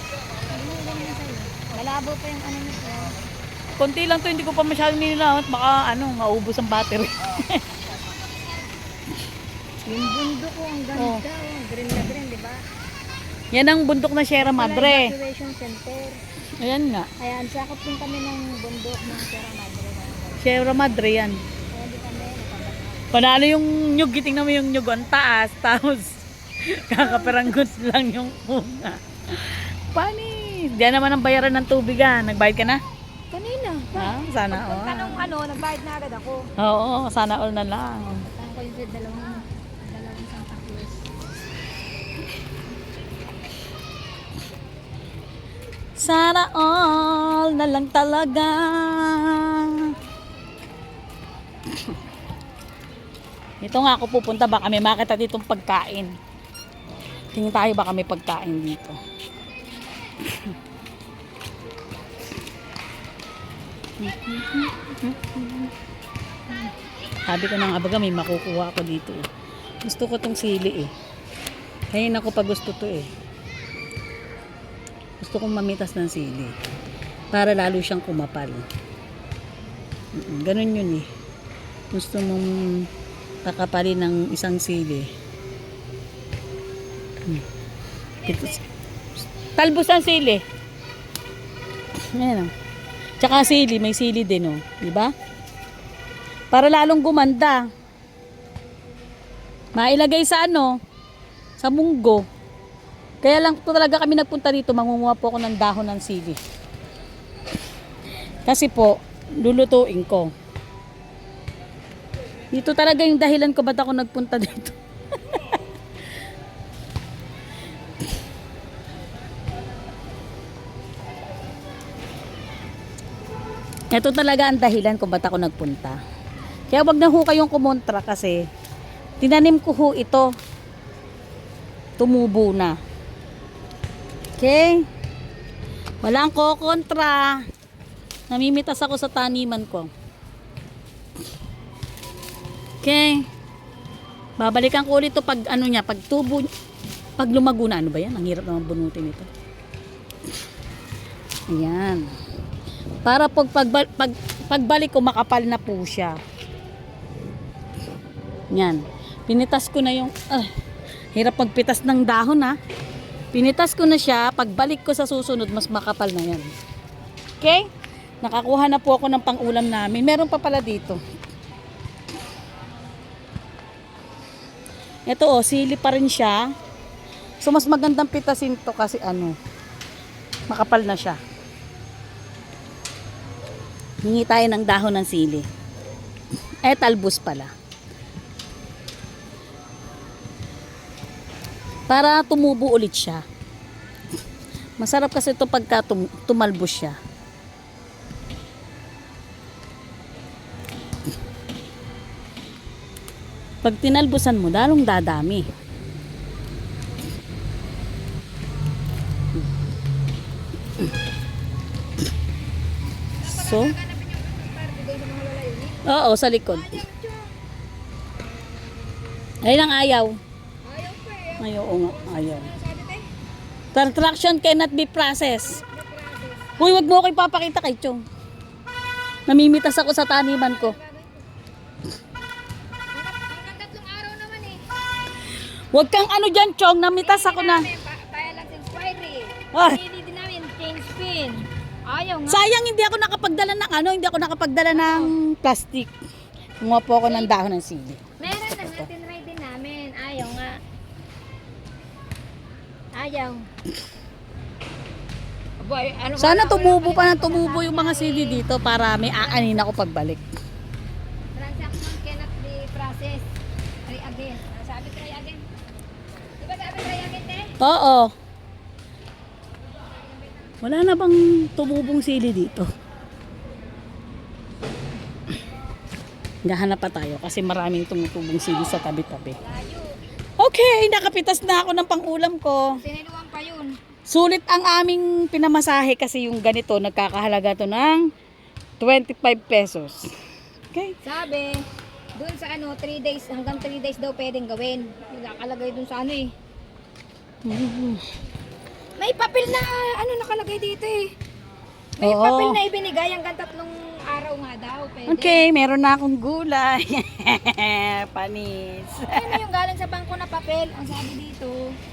Ano? Malabo pa yung ano nito. Konti lang to, hindi ko pa masyadong nilalawat. Baka ano, maubos ang battery. Yung bundok ko, ang ganda. Oh. Oh. Green na green, di ba? Yan ang bundok na Sierra Wala Madre. evacuation center. Ayan nga. Kaya ang sakop din kami ng bundok ng Sierra Madre. Sierra Madre yan. Kaya di kami. Panalo yung nyug, tingnan mo yung nyug ang taas. Tapos, kakaperanggot lang yung bunga. Pani, diyan naman ang bayaran ng tubig ah. Nagbayad ka na? Kanina. Ha? Sana all. Pagpunta nung ano, nagbayad na agad ako. Oo, sana all na lang. Puntahan ko yung sa dalawang Sana all na lang talaga. Dito nga ako pupunta, baka may makita ditong pagkain. Tingin tayo baka may pagkain dito. Sabi ko nang abaga may makukuha ako dito eh. Gusto ko tong sili eh. Kaya ako pa gusto to eh. Gusto kong mamitas ng sili. Para lalo siyang kumapal. Ganun yun eh. Gusto mong kakapalin ng isang sili. Hmm. Talbos ang sili. Ayan o. Tsaka sili, may sili din o. Di ba? Para lalong gumanda. Mailagay sa ano, sa munggo. Kaya lang po talaga kami nagpunta dito, mangunguha po ako ng dahon ng sili. Kasi po, lulutuin ko. Dito talaga yung dahilan ko ba't ako nagpunta dito. Ito talaga ang dahilan kung ba't ako nagpunta. Kaya wag na ho kayong kumontra kasi tinanim ko ho ito. Tumubo na. Okay? Walang kokontra. Namimitas ako sa taniman ko. Okay? Babalikan ko ulit to pag ano niya, pag tubo, pag lumago na. Ano ba yan? Ang hirap naman bunutin ito. Ayan. Para pag, pag, pag, pagbalik ko, makapal na po siya. Yan. Pinitas ko na yung, ah, hirap magpitas ng dahon ha. Pinitas ko na siya, pagbalik ko sa susunod, mas makapal na yan. Okay? Nakakuha na po ako ng pang-ulam namin. Meron pa pala dito. Ito oh, sili pa rin siya. So mas magandang pitasin to kasi ano, makapal na siya. Hingi tayo ng dahon ng sili. Eh, talbos pala. Para tumubo ulit siya. Masarap kasi ito pagka tum- tumalbos siya. Pag tinalbusan mo, dalong dadami. So, oo, sa likod. Ayun ang ayaw. Ayaw, oo nga, ayaw. Transaction cannot be processed. Uy, wag mo ako ipapakita kay Chong. Namimitas ako sa taniman ko. Huwag kang ano dyan, Chong. Namitas ako na. Ah. Hindi namin change pin. Ayaw nga. Sayang hindi ako nakapagdala ng ano, hindi ako nakapagdala ng plastic. Kumuha po ako ng dahon ng sili. Ayaw. Aboy, ano Sana tumubo pa ng tumubo yung mga sili dito para may aanin ako pagbalik. Transaction cannot be processed. Try again. Ah, Sabi try again. Di ba sabi try again, te? Oo. Wala na bang tumubong sili dito? Gahanap pa tayo kasi maraming tumutubong sili sa tabi-tabi. Layo. Okay, nakapitas na ako ng pangulam ko. Siniluwan pa yun. Sulit ang aming pinamasahe kasi yung ganito, nagkakahalaga to ng 25 pesos. Okay? Sabi, dun sa ano, 3 days, hanggang 3 days daw pwedeng gawin. Yung Nakalagay dun sa ano eh. May papel na ano nakalagay dito eh. May Oo. papel na ibinigay hanggang tatlong araw nga daw. Pwede. Okay, meron na akong gulay. Panis. Ano yung galing sa bangko na papel? Ang sabi dito,